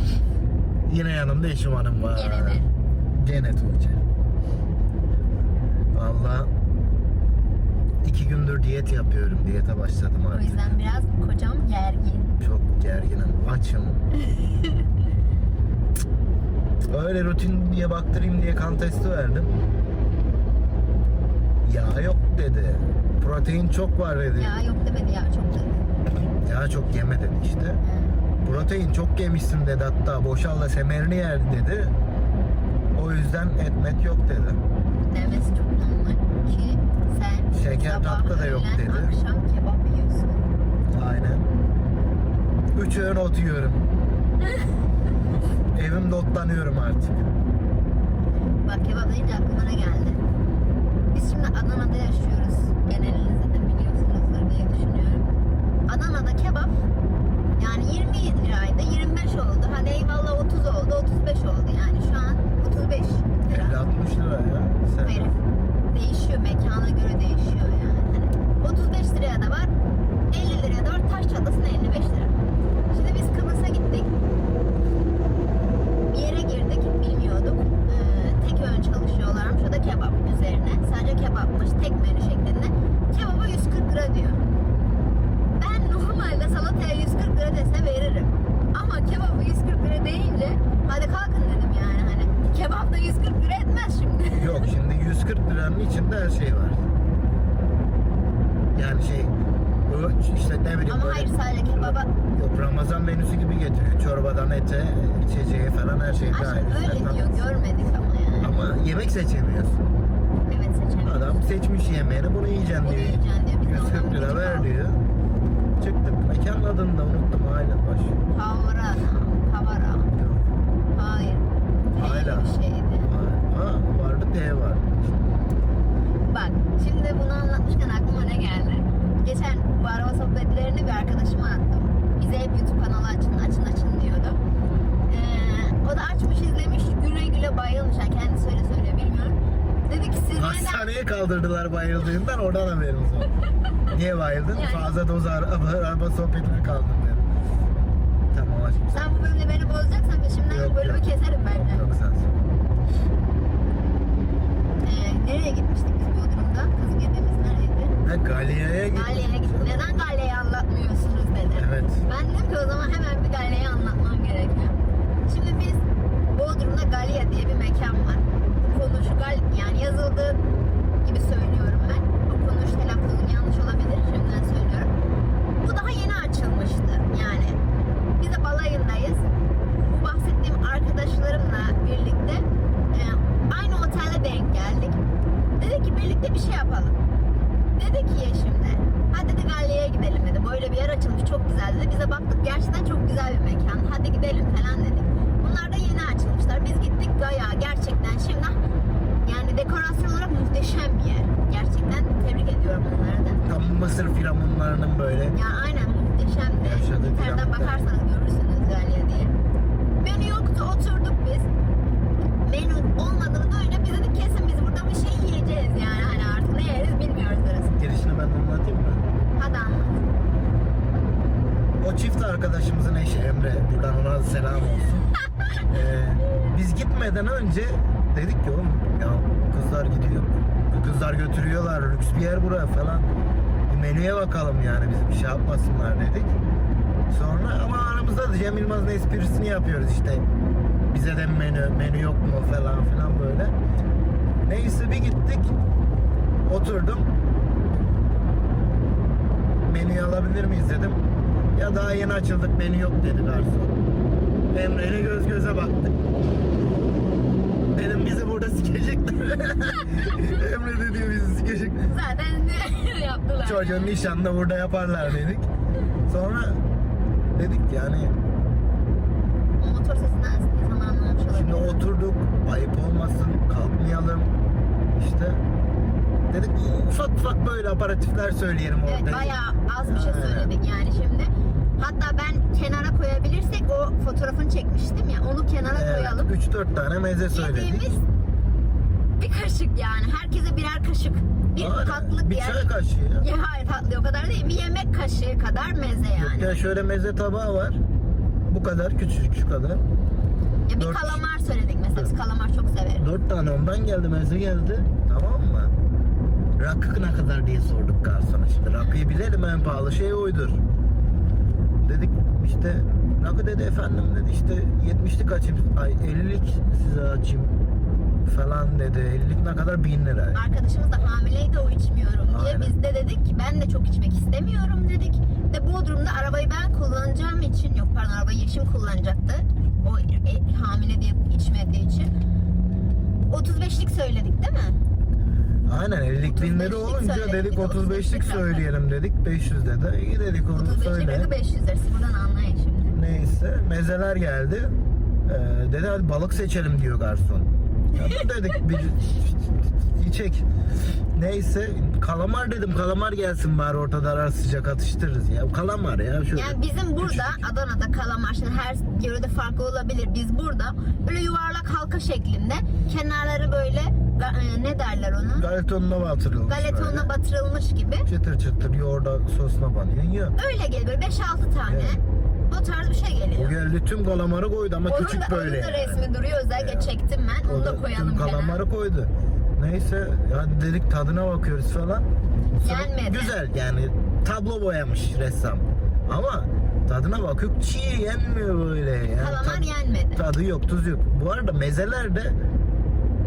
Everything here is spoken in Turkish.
Yine yanımda Eşim Hanım var. Gene de. Gene Tuğçe. Valla iki gündür diyet yapıyorum. Diyete başladım O artık. yüzden biraz kocam gergin. Çok gerginim, açım. Öyle rutin diye baktırayım diye kan testi verdim. Yağ yok dedi. Protein çok var dedi. Ya yok demedi ya çok dedi. Yağ çok yeme dedi işte. Ha. Protein çok yemişsin dedi hatta boşal da semerini yer dedi. O yüzden etmet yok dedi. Demesi çok normal ki sen Şeker, sabah, tatlı da yok öğlen, dedi. akşam kebap yiyorsun. Aynen. Üç öğün ot yiyorum. Evimde otlanıyorum artık. Bak kebap deyince aklıma ne geldi? Biz şimdi Adana'da yaşıyoruz. Genelini zaten biliyorsunuzdur diye düşünüyorum. Adana'da kebap yani 20 liraydı 25 oldu. Hadi eyvallah 30 oldu 35 oldu yani şu an 35 lira. 50-60 lira ya. Sen... Hayır. Değişiyor. Mekana göre değişiyor yani. Hani 35 liraya da var. 50 liraya da var. Taş çatlasına 55 lira. Şimdi biz Kıbrıs'a gittik. Bir yere girdik. Bilmiyorduk. Ee, tek öğün çalışıyorlarmış. O da kebap üzerine. Sadece kebapmış. Tek menü şeklinde. Kebaba 140 lira diyor. Ben normalde salataya 140 lira dese veririm. Ama kebabı 140 lira deyince hadi kalkın dedim yani hani. Kebap da 140 lira etmez şimdi. Yok şimdi 140 liranın içinde her şey var. Yani şey ölç işte ne bileyim Ama böyle- hayır sadece kebaba. Yok Ramazan menüsü gibi getiriyor. Çorbadan ete, içeceğe falan her şey Aşkım dahil. öyle Zaten- diyor görmedik ama yani. Ama yemek seçemiyorsun. Evet seçelim. Adam seçmiş yemeğini bunu yiyeceksin Bunu diyor. yiyeceksin diyor. Biz de 140 lira ondan gıcık ver aldık. diyor. Çıktık. Mekanın adını da unuttum. Hala baş. Kavara. Kavara. Yok. Hayır. Hala. Hala. Bir şeydi. Ha, vardı T var. Bak şimdi bunu anlatmışken aklıma ne geldi? Geçen bu araba sohbetlerini bir arkadaşıma attım. Bize hep YouTube kanalı açın açın açın diyordu. Ee, o da açmış izlemiş güle güle bayılmış. Yani kendisi öyle söylüyor bilmiyorum. Dedi ki siz neden Hastaneye kaldırdılar bayıldığından oradan haberimiz var. Niye bayıldın? Yani- Fazla doz araba, araba sohbetine kaldım dedim. Tamam aşkım sen. sen bu bölümde beni bozacaksan peşimden Yok, bu bölümü yok. keserim ben de. Yok sensin. Ee, nereye gitmiştik biz Bodrum'da? Kız gitmemiz neredeydi? Ha Galya'ya gittik. Galya'ya gittik. Neden Galya'yı anlatmıyorsunuz dedi. Evet. Ben dedim ki o zaman hemen bir Galya'yı anlatmam gerekiyor. Şimdi biz Bodrum'da Galya diye bir mekan var. Konuş Gal yani yazıldığı gibi söylüyorum ben. O konuş telaffuzum yanlış olabilir şimdiden söylüyorum. Bu daha yeni açılmıştı yani. Biz de balayındayız. Bu bahsettiğim arkadaşlarımla birlikte e, aynı otelde denk geldik. Dedi ki birlikte bir şey yapalım. Dedi ki Yeşim'de. Hadi dedi Galya'ya gidelim dedi. Böyle bir yer açılmış çok güzel dedi. Bize baktık gerçekten çok güzel bir mekan. Hadi gidelim falan dedik. Bunlar da yeni açılmışlar. Biz gittik Gaya gerçekten şimdi ah, yani dekorasyon olarak muhteşem bir yer. Gerçekten tebrik ediyorum onları da. Tam Mısır firavunlarının böyle. Ya aynen muhteşemdi. Yaşadık İnternetten yaptık. bakarsanız görürsünüz Galya diye. Menü yoktu oturduk biz. Menü olmadığını duyunca biz dedik kesin biz burada bir şey yiyeceğiz yani hani artık ne yeriz bilmiyoruz orası. Girişini ben anlatayım mı? Hadi anlat. O çift arkadaşımızın eşi Emre. Buradan ona selam olsun. Ee, biz gitmeden önce dedik ki oğlum ya kızlar gidiyor. Kızlar götürüyorlar. Lüks bir yer bura falan. Bir menüye bakalım yani bizim bir şey yapmasınlar dedik. Sonra ama aramızda da Cem Yılmaz'ın esprisini yapıyoruz işte. Bize de menü, menü yok mu falan filan böyle. Neyse bir gittik. Oturdum. Menüyü alabilir miyiz dedim. Ya daha yeni açıldık menü yok dedi garson. Emre'yle göz göze baktık. Dedim bizi burada sikecekler. Emre de diyor bizi sikecekler. Zaten ne yaptılar? Çocuğun nişanını burada yaparlar dedik. Sonra dedik ki yani O motor sesinden zaman anlamış olabilir. şimdi oturduk ayıp olmasın kalkmayalım işte dedik ufak ufak böyle aparatifler söyleyelim orada. Evet bayağı az bir şey Ha. söyledik yani şimdi. Hatta ben kenara koyabilirsek o fotoğrafını çekmiştim ya onu kenara Evet, koyalım. 3-4 tane meze söyledik. Yediğimiz bir kaşık yani. Herkese birer kaşık. Bir Aynen. tatlık Bir yani. çay kaşığı ya. Ya hayır tatlı o kadar değil. Bir yemek kaşığı kadar meze yani. Ya şöyle meze tabağı var. Bu kadar küçücük şu kadar. Ya bir dört- kalamar söyledik mesela. Biz Evet. kalamar çok severiz. Dört tane ondan geldi meze geldi. Tamam mı? Rakı ne kadar diye sorduk garsona. Şimdi rakıyı bilelim en pahalı şey oydur. Dedik işte rakı dedi efendim dedi işte 70'lik açayım. Ay 50'lik size açayım falan dedi. 50'lik ne kadar 1000 lira. Arkadaşımız da hamileydi o içmiyorum diye. Aynen. Biz de dedik ki ben de çok içmek istemiyorum dedik. De Bodrum'da arabayı ben kullanacağım için yok pardon arabayı Yeşim kullanacaktı. O e, hamile diye içmediği için. 35'lik söyledik değil mi? Aynen 50'lik 1000 lira 35'lik olunca söyledik, dedik bir de 35'lik 35'lik rakı. söyleyelim dedik. 500 dedi. İyi dedik onu 35'lik söyle. rakı 500 lirası. Buradan anlayın şimdi. Neyse mezeler geldi. Ee, dedi hadi balık seçelim diyor garson. Ya dur dedik bir içek. Neyse kalamar dedim kalamar gelsin bari ortada arar sıcak atıştırırız ya. Kalamar ya şöyle. Yani bizim burada Küçük. Adana'da kalamar şimdi her yörede farklı olabilir. Biz burada böyle yuvarlak halka şeklinde kenarları böyle ga- e, ne derler onu? Galetonuna batırılmış. Galetonla böyle. batırılmış gibi. Çıtır çıtır yoğurda sosuna banıyorsun ya. Öyle geliyor 5-6 tane. Evet. O tarz bir şey O geliyor. geldi tüm kalamarı koydu ama Onun küçük da, böyle. onun da yani. resmi duruyor özellikle Ya. çektim ben. Onu da koyalım tüm kenara. kalamarı koydu. Neyse hadi dedik tadına bakıyoruz falan. Yenmedi. Güzel yani tablo boyamış ressam. Ama tadına bakıp çiğ yenmiyor böyle. Yani Kalamar Tad- yenmedi. Tadı yok, tuz yok. Bu arada mezeler de